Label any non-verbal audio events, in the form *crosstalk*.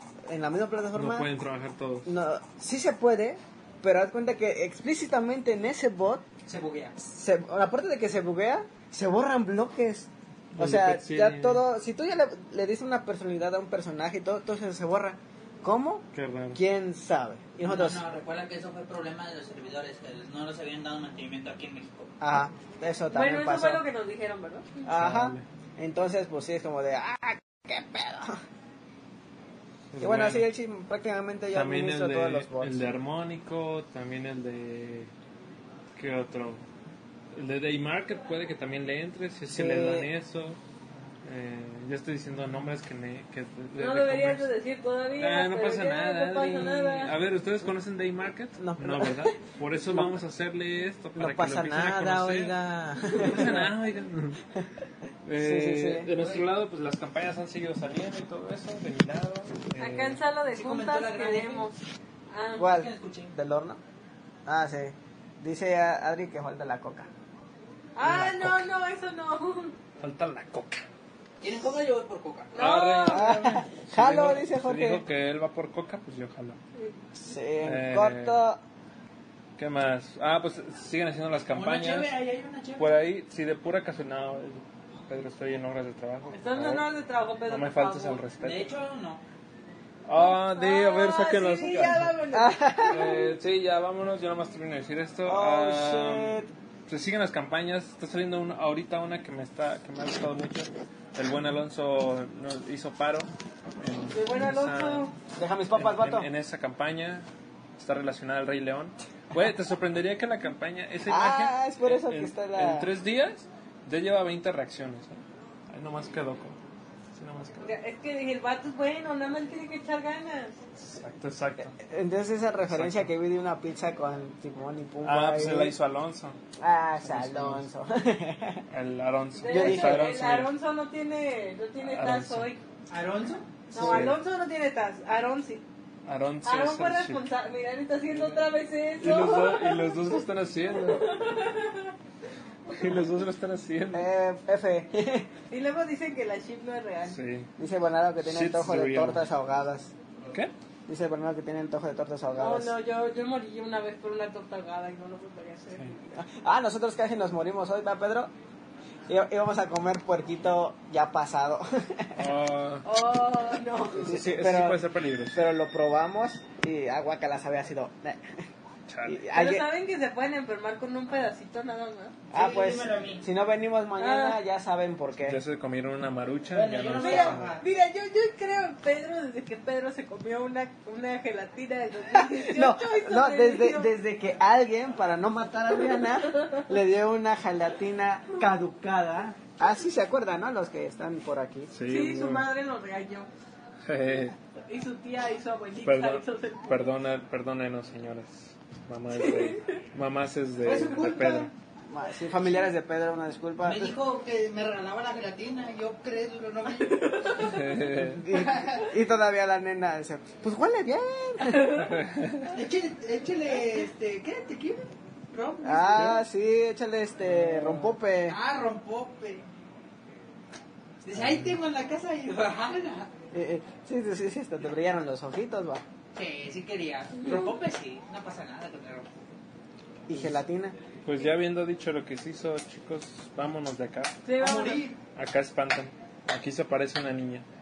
en la misma plataforma No pueden trabajar todos. no, sí se puede, pero haz cuenta que explícitamente en ese bot Se buguea. se- aparte de que se buguea, se borran bloques. O Los sea, defectos, sí. ya todo, si tú ya le, le dices una personalidad a un personaje y todo, entonces se borra. ¿Cómo? Qué raro. ¿Quién sabe? Y No, nosotros, no, recuerda que eso fue problema de los servidores, que no les habían dado mantenimiento aquí en México. ajá, eso también Bueno, eso pasó. fue lo que nos dijeron, ¿verdad? Ajá. Chale. Entonces, pues sí, es como de, ah, qué pedo. Pues Y bueno, bueno. así el chip prácticamente ya También el administró todos de, los bots. el de armónico, también el de... ¿Qué otro? El de Daymarket puede que también le entre, si es que Sí. le dan eso. Eh, ya estoy diciendo nombres que... Ne, que de- No de deberías de comercio. decir todavía. Ah, no pero pasa ya nada. No pasa Adri. nada. A ver, ¿ustedes conocen Day Market? No. ¿verdad? Por *laughs* eso vamos a hacerle esto. Para no que pasa lo empiecen a nada, conocer. oiga. No pasa *laughs* nada, oiga. Eh, sí. De nuestro lado, pues las campañas han seguido saliendo y todo eso. De mi lado. eh, Acá en sala de Sí comentó juntas la gran Efi. queremos. Ah, ¿Cuál? ¿Qué escuché? ¿Del horno? Ah, sí. Dice a- Adri que falta la coca. ah no, no, eso no. Falta la coca. ¿Quieren coca? Yo voy por coca. No. Ah, Si *laughs* jalo, dijo- dice si Jorge. dijo que él va por coca, pues yo jalo. Sí, en Eh, corto. ¿Qué más? Ah, pues siguen haciendo las Una campañas. chévere, ahí hay una chévere. Por ahí, si de pura casualidad, no, eh, Pedro, estoy en horas de trabajo. Estás A ver, en horas de trabajo, Pedro. no me por faltes el favor. respeto. De hecho, no. Ah, de, a ver, saquen Ah, las Sí, ya vámonos. Eh, sí, ya vámonos, yo nada más termino de decir esto. Oh, Ah, shit. Se siguen las campañas, está saliendo una, ahorita una que me está que me ha gustado mucho. El buen Alonso nos hizo paro. en- De buen en esa- Alonso. Deja mis papas, en- vato. En, en esa campaña está relacionada al Rey León. Güey, te sorprendería que la campaña, esa imagen. Ah, es por eso en, que está la- En tres días ya lleva 20 reacciones. ¿eh? Ay, nomás quedó loco. Sí, nomás quedó. Ya, Es que dije, el vato es bueno, nada más tiene que echar ganas. Exacto, exacto. Entonces esa referencia Exacto. que vi de una pizza con Timón y Pumba. Ah, pues ahí. se la hizo Alonso. Ah, es Alonso. El Alonso. De Yo hecho, dije, el Alonso, mira. Alonso no tiene, no tiene taz Alonso. hoy. ¿Aronso? No, Alonso no tiene taz, Aarón sí. Aarón sí Ah, Aarón es fue el shit. responsable. Mira, él está haciendo otra vez Y los, eso. dos, y los dos lo están haciendo. Y los dos lo están haciendo. *laughs* eh, F. *laughs* Y luego dicen que la chip no es real. Sí. Dice Bonaro que tiene Shit's antojo de real. tortas ahogadas. ¿Qué? Dice Bonaro que tiene antojo de tortas No, ahogadas. no, yo, yo morí una vez por una torta ahogada y no lo volvería a hacer. *laughs* Ah, nosotros casi nos morimos hoy, ¿verdad, Pedro? I- íbamos a comer puerquito ya pasado. Ah, Oh, no. sí, sí, eso sí *laughs* Pero- puede ser peligroso. Pero lo probamos y agua que las había sido. Eh, Chale. Pero saben que se pueden enfermar con un pedacito nada más. Ah, Sí, pues dímelo a mí. si no venimos mañana Ah. ya saben por qué. Ya se comieron una marucha. Bueno, ya yo no no me está. Mira, mira, yo, yo creo, Pedro, desde que Pedro se comió una, una gelatina *laughs* del 2018. No, y no, desde, sobrevivió. desde que alguien, para no matar a Adriana, le dio una gelatina caducada. Ah, sí se acuerdan, ¿no? Los que están por aquí. Sí, su güey. *laughs* madre lo regañó. *laughs* Eh, Y su tía y su abuelita. Perdón, y todo el- perdona, perdónenos, señores. Mamá es *laughs* de, mamás es de, de Pedro. Ma- Ah, Sí, familiares de Pedro, una disculpa. Me dijo que me regalaba la gelatina, yo *laughs* crédulo, no me... Eh, Y, y todavía la nena dice, pues huele bien. *laughs* Échele, échele, este, ¿qué? ¿Tequila? ¿Rom? Ah, sí, échale este rompope. Ah, rompope. Dice, ahí tengo en la casa y bajala. Eh, eh, sí, sí, sí, sí, hasta te brillaron los ojitos, va. Sí, sí quería. Rompope sí, no pasa nada con el rompope. Y gelatina. *laughs* pues ya habiendo dicho lo que se hizo, chicos, vámonos de acá. Sí, Va a vámonos. morir. Acá espantan. Aquí se aparece una niña.